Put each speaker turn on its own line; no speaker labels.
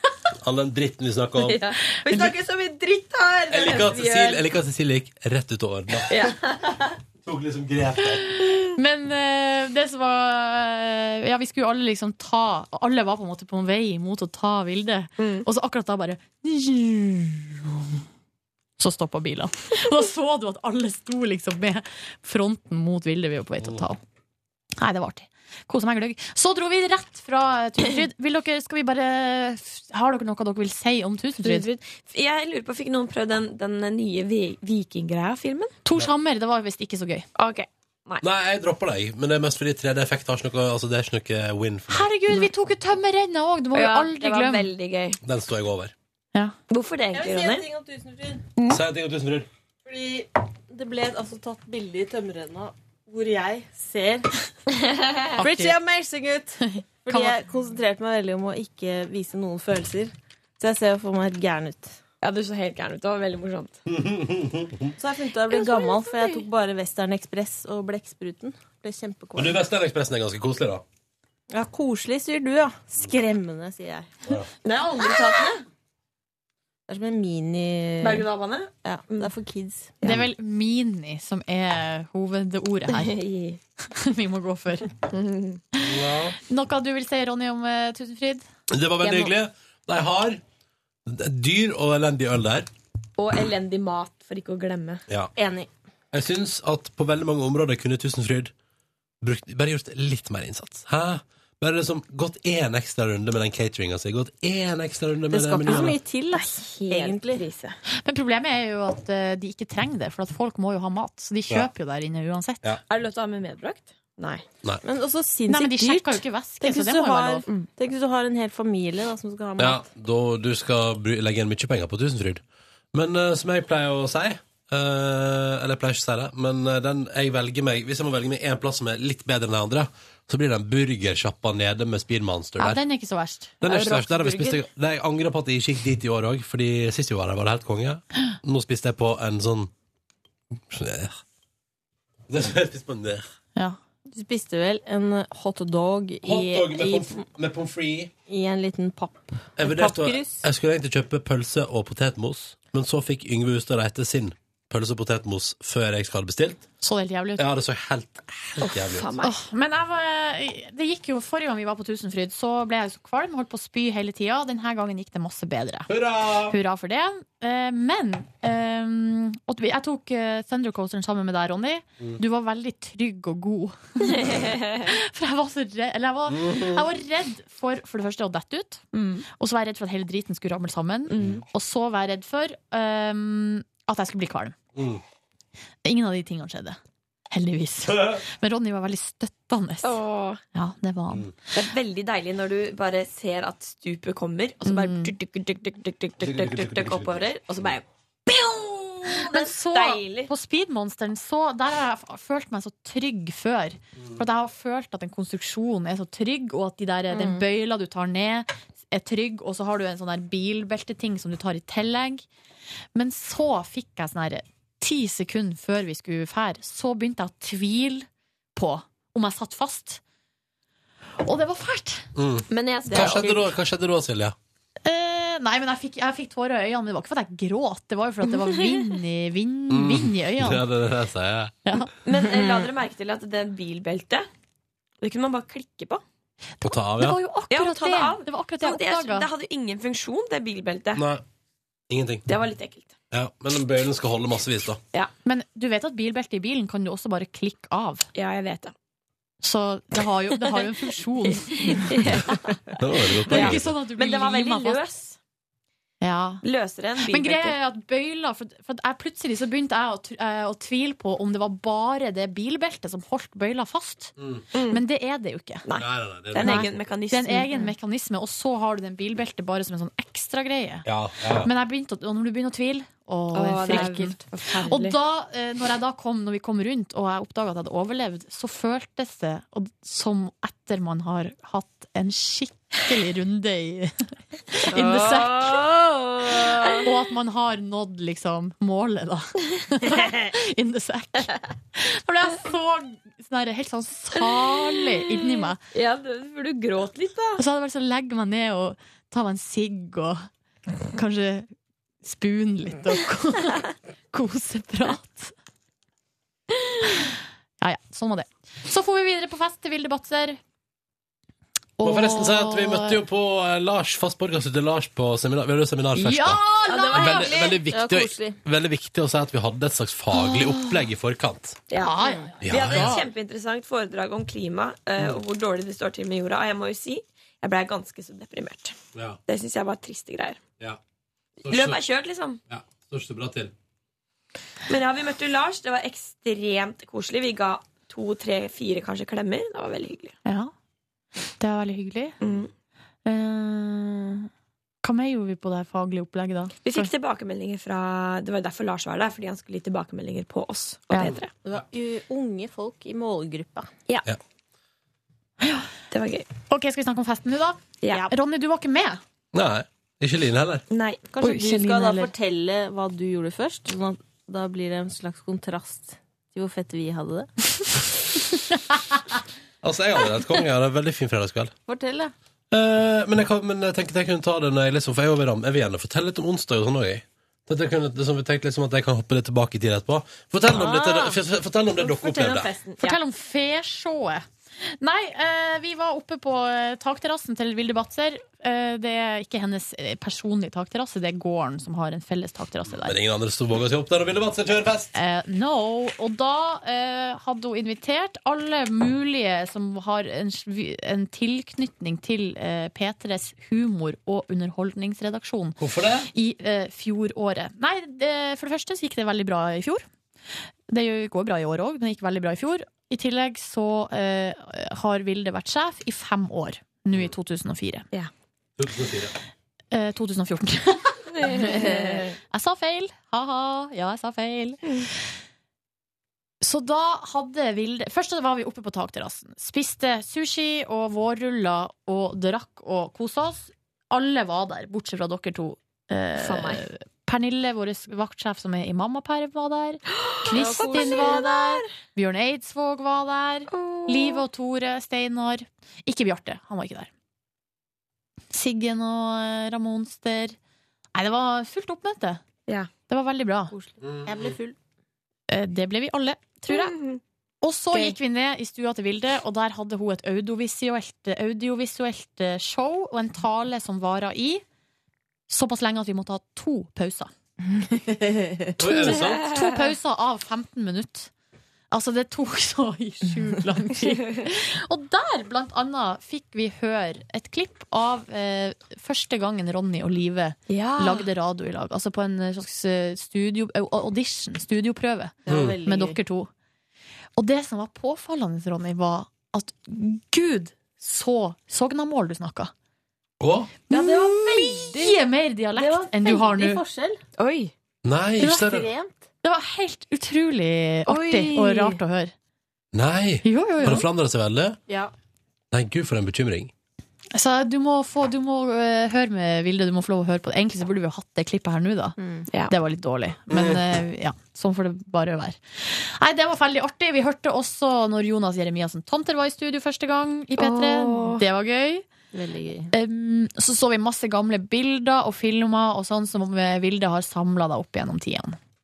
all den dritten vi snakker om.
Ja. Vi snakker så mye dritt her! det er
Jeg liker at
det vi gjør.
Cecilie, jeg liker at Cecilie gikk rett ut og ordna. Tok liksom grep der.
Men eh, det som var Ja, vi skulle jo alle liksom ta og Alle var på en måte på en vei mot å ta Vilde.
Mm.
Og så akkurat da bare Så stoppa bilen. Og da så du at alle sto liksom med fronten mot Vilde vi var på vei til å ta. Nei, det var artig. Kose meg gløgg. Så dro vi rett fra Tusenfryd. Vil dere, skal vi bare Har dere noe dere vil si om Tusenfryd?
Jeg lurer på, Fikk noen prøvd den, den nye vi- vikinggreia-filmen?
Tors Hammer. Det var visst ikke så gøy.
Ok, nei
Nei, jeg dropper deg, men det er mest fordi 3D-effekt har ikke noe Altså, det er ikke noe win. For
Herregud, vi tok jo tømmerrenna òg! Det må vi
Ja,
aldri
det var
glemme.
veldig gøy.
meg. Den står jeg over.
Hvorfor det egentlig,
Jeg vil si en
Ronny?
ting om Tusenfryd.
Si en ting om Tusenfryd.
Fordi det ble altså tatt bilde i tømmerrenna hvor jeg ser Pretty amazing ut! Fordi
Kan man-
jeg konsentrerte meg veldig om å ikke vise noen følelser. Så jeg ser jo for meg helt gæren ut.
Ja, du så helt gæren ut. Det var veldig morsomt.
Så jeg funnet ut at jeg ble gammel, for jeg tok bare Western Express og Blekkspruten. Ble
Men du,
kjempekåt.
Vestlandekspressen er ganske koselig, da.
Ja, koselig, sier du, ja. Skremmende, sier jeg.
Ja.
Nei, jeg har aldri tatt den. Det er som en mini
Berg-og-dal-bane? Mm.
Ja, det er for kids.
Det er vel mini som er hovedordet her. Vi må gå for. Noe du vil si, Ronny, om eh, Tusenfryd?
Det var veldig
Jeg må-
hyggelig. De har det er dyr og elendig øl der.
Og elendig mat, for ikke å glemme.
Ja.
Enig.
Jeg syns at på veldig mange områder kunne Tusenfryd brukt, bare gjort litt mer innsats. Hæ? Bare liksom gått én ekstra runde med den cateringa si. Gått én ekstra runde med
Det skal ikke så mye
menyen.
til, ass, egentlig.
Men problemet er jo at eh, de ikke trenger det, for at folk må jo ha mat. Så de kjøper jo der inne uansett.
Ja.
Er det lov til å ha med medbrakt? Nei.
Nei.
Men også
Nei, men
sinnssykt
de
dyrt.
sjekker jo ikke væske,
Tenk
så
hvis
det
du
må jo være
har,
lov.
mm, tenk hvis du har en hel familie da, som skal ha mat.
Ja, da du skal bru- legge igjen mye penger på Tusenfryd. Men eh, som jeg pleier å si eh, Eller jeg pleier ikke å si det, men eh, den jeg velger meg Hvis jeg må velge meg én plass som er litt bedre enn de andre, så blir det den burgersjappa nede med Speedmonster
Ja,
der.
den er ikke så verst.
Den er ikke så verst. Der har vi spist det. Nei, Jeg angrer på at jeg ikke gikk dit i år òg, Fordi sist vi var der, var det helt konge. Nå spiste jeg på en sånn Det som jeg spiste på en der.
Du spiste vel en hotdog i,
Hotdog med
i,
pomf- med pommes frites.
i en liten papp.
Jeg,
Et
vurderte å-
pappkrus.
jeg skulle egentlig kjøpe pølse og potetmos, men så fikk Yngve Hustad Reite sin pølse og potetmos før jeg skal ha bestilt.
Så det helt jævlig ut.
Ja, det så helt, helt jævlig ut.
Åh, men jeg var, eh, det gikk jo Forrige gang vi var på Tusenfryd, så ble jeg så kvalm. Holdt på å spy hele tida. Denne gangen gikk det masse bedre.
Hurra!
for det. Eh, men eh, og jeg tok eh, Thundercoasteren sammen med deg, Ronny.
Mm.
Du var veldig trygg og god. for jeg var så redd Eller jeg var, jeg var redd for for det første å dette ut. Og så var jeg redd for at hele driten skulle ramle sammen. Og så var jeg redd for eh, at jeg skulle bli kvalm. Ingen av de tingene skjedde. Heldigvis. Men Ronny var veldig støttende. Ja, det var han.
Det er veldig deilig når du bare ser at stupet kommer, og så bare tuk, tuk, tuk, tuk, tuk, tuk, tuk, tuk, tuk, tuk, oppover, og så bare
Men så, på Speedmonsteren, så der har jeg f- følt meg så trygg før. For at jeg har følt at en konstruksjon er så trygg, og at de der, den
Mm.
bøyla du tar ned, er trygg, og så har du en sånn der bilbelteting som du tar i tillegg. Men så fikk jeg sånn her Ti sekunder før vi skulle fære, så begynte jeg å tvile på om jeg satt fast. Og det var fælt!
Mm.
Men jeg-
Hva skjedde da, Hva skjedde da Silje?
Eh, nei, men jeg fikk, jeg fikk tårer i øynene. Men det var ikke fordi jeg gråt, det var jo fordi det var vind i, vind, vind i øynene.
Ja, Mm. det, det, det sier jeg.
Men eh, la dere merke til at det bilbeltet Det kunne man bare klikke på.
Å ta av,
Det
ja.
var jo akkurat ja, ta det.
det.
Av.
Det var akkurat det jeg
Så det,
oppdaget.
det hadde jo ingen funksjon, det bilbeltet.
Nei. Ingenting.
Det var litt ekkelt.
Ja, men den bøylen skal holde massevis, da.
Men du vet at bilbelte i bilen kan du også bare klikke av.
Ja, jeg vet det.
Så det har jo, det har jo en funksjon.
Det var veldig godt
Det er
poeng.
ikke sånn at du
Men
blir
det var veldig
limet fast.
løs.
Ja.
Løsere enn
Men greia
bilbeltet.
er at bøyler for, for at jeg Plutselig så begynte jeg å, tr- eh, å tvile på om det var bare det bilbeltet som holdt bøyla fast.
Mm.
Men det er det jo ikke.
Nei, nei, nei, det er
Det er en
det.
egen
Det er
mekanisme.
en egen mekanisme, og så har du den bilbeltet bare som en sånn ekstra greie.
Ja, ja.
Men jeg begynte, å- og når du begynner å tvile Å,
Åh,
det
det
er
er
ekkelt.
forferdelig.
Og da, eh, når jeg da kom, når vi kom rundt, og jeg oppdaga at jeg hadde overlevd, så føltes det og- som etter man har hatt en skikkelig runde i in the sack. Og at man har nådd liksom målet, da. in the sack. Da ble jeg så sånn her, helt sånn salig inni meg.
Ja, det- for du gråt litt, da.
Og så hadde jeg bare lyst til å sånn, legge meg ned og ta meg en sigg og kanskje spoon litt og ko- koseprat. Ja ja, sånn var det. Så får vi videre på fest til Vilde Batzer.
Må forresten si at vi møtte jo på eh, Lars Fastborg, altså til Lars på seminar. Vi hadde jo seminarfest.
Ja,
da.
Ja, det var
veldig,
hyggelig.
veldig,
Det var
viktig,
koselig.
å- veldig viktig å si at vi hadde et slags faglig opplegg i forkant.
Ja, ja,
ja.
Vi hadde
Ja,
et
ja.
kjempeinteressant foredrag om klima eh, og hvor dårlig det står til med jorda. Og jeg må jo si jeg blei ganske så deprimert.
Ja.
Det syns jeg var triste greier.
Ja.
Løpet er kjørt, liksom.
Ja, står ikke så bra til.
Men ja, vi møtte jo Lars. Det var ekstremt koselig. Vi ga to, tre, fire kanskje klemmer. Det var veldig hyggelig.
Ja. Det er veldig hyggelig. Eh, hva mer gjorde vi på det her faglige opplegget, da?
Vi fikk tilbakemeldinger fra Det var jo derfor Lars var der, fordi han skulle gi tilbakemeldinger på oss og
Ja.
P3.
Det var u- unge folk i målgruppa.
Ja. Det var gøy.
Ok, Skal vi snakke om festen nå, da? Ronny, du var ikke med.
Nei. Ikke Line heller.
Nei.
Kanskje
Oi,
du
Celine
skal da
heller.
fortelle hva du gjorde først? Sånn at da blir det en slags kontrast til hvor fett vi hadde det.
Altså, jeg hadde et konge. Jeg hadde en veldig fin fredagskveld.
Fortell, da.
Eh, men, jeg kan, men jeg tenkte jeg kunne ta det når jeg liksom For jeg er over rammen. Jeg vil gjerne fortelle litt om onsdag og sånn òg, jeg. Tenkte jeg kunne- Det som vi tenkte liksom at jeg kan hoppe litt tilbake i tid etterpå. Fortell om,
Ah.
dette, for- fortell om det dere opplevde.
Fortell om fesjået. Nei, eh, vi var oppe på eh, takterrassen til Vilde Batzer. Eh, det er ikke hennes eh, personlige takterrasse, det er gården som har en felles takterrasse der.
Men ingen andre som våga seg opp der og ville vært seg kjøre fest.
Eh, no. Og da eh, hadde hun invitert alle mulige som har en, sv- en tilknytning til eh, P3s humor- og underholdningsredaksjon.
Hvorfor det?
I eh, fjoråret. Nei, det, for det første så gikk det veldig bra i fjor. Det gjør- går bra i år òg, men det gikk veldig bra i fjor. I tillegg så eh, har Vilde vært sjef i fem år, nå i 2004.
Ja.
2004.
Eh, 2014. jeg sa feil. Ha-ha. Ja, jeg sa feil. Så da hadde Vilde Først var vi oppe på takterrassen. Spiste sushi og vårruller og drakk og kosa oss. Alle var der, bortsett fra dere to. Eh,
For meg.
Pernille, vår vaktsjef som er i mammaperm, var der. Kristin
koselig.
var der. Bjørn Eidsvåg var der. Live og Tore Steinar. Ikke Bjarte, han var ikke der. Siggen og eh, Ramonster. Nei, det var fullt oppmøte. Det var veldig bra.
Jeg ble full. Mhm.
Eh, Det ble vi alle, tror jeg. Og så gikk vi ned i stua til Vilde, og der hadde hun et audiovisuelt, audiovisuelt eh, show og en tale som vara i såpass lenge at vi måtte ha to pauser.
Oi, er det sant?
To pauser av 15 minutter. Altså, det tok så i sjukt lang tid. Og der, blant annet, fikk vi høre et klipp av eh, første gangen Ronny og Live
Ja.
lagde radio i lag. Altså på en slags eh, studio, au- audition, studioprøve,
Det var veldig
med
gøy.
dere to. Og det som var påfallende, Ronny, var at gud, så Sognamål du snakka.
Å?
Ja, det var mye mer dialekt enn du har nå.
Veldig forskjell.
Oi.
Nei,
Det var
ikke det.
Ekstremt.
Det var helt utrolig artig
Oi.
og rart å høre.
Nei.
Jo, jo, jo.
Har det forandra seg veldig?
Ja.
Nei, gud, for en bekymring.
Så du må, få, du må eh, høre med Vilde, du må få lov å høre på det. Egentlig så burde vi jo hatt det klippet her nå, da. Det var litt dårlig. Men
Mm.
eh, ja, sånn får det bare være. Nei, det var veldig artig. Vi hørte også når Jonas Jeremiassen Tomter var i studio første gang i P3.
Åh.
Det var gøy.
Veldig gøy.
Em, så så vi masse gamle bilder og filmer og sånn som eh, Vilde har samla deg opp gjennom tidene.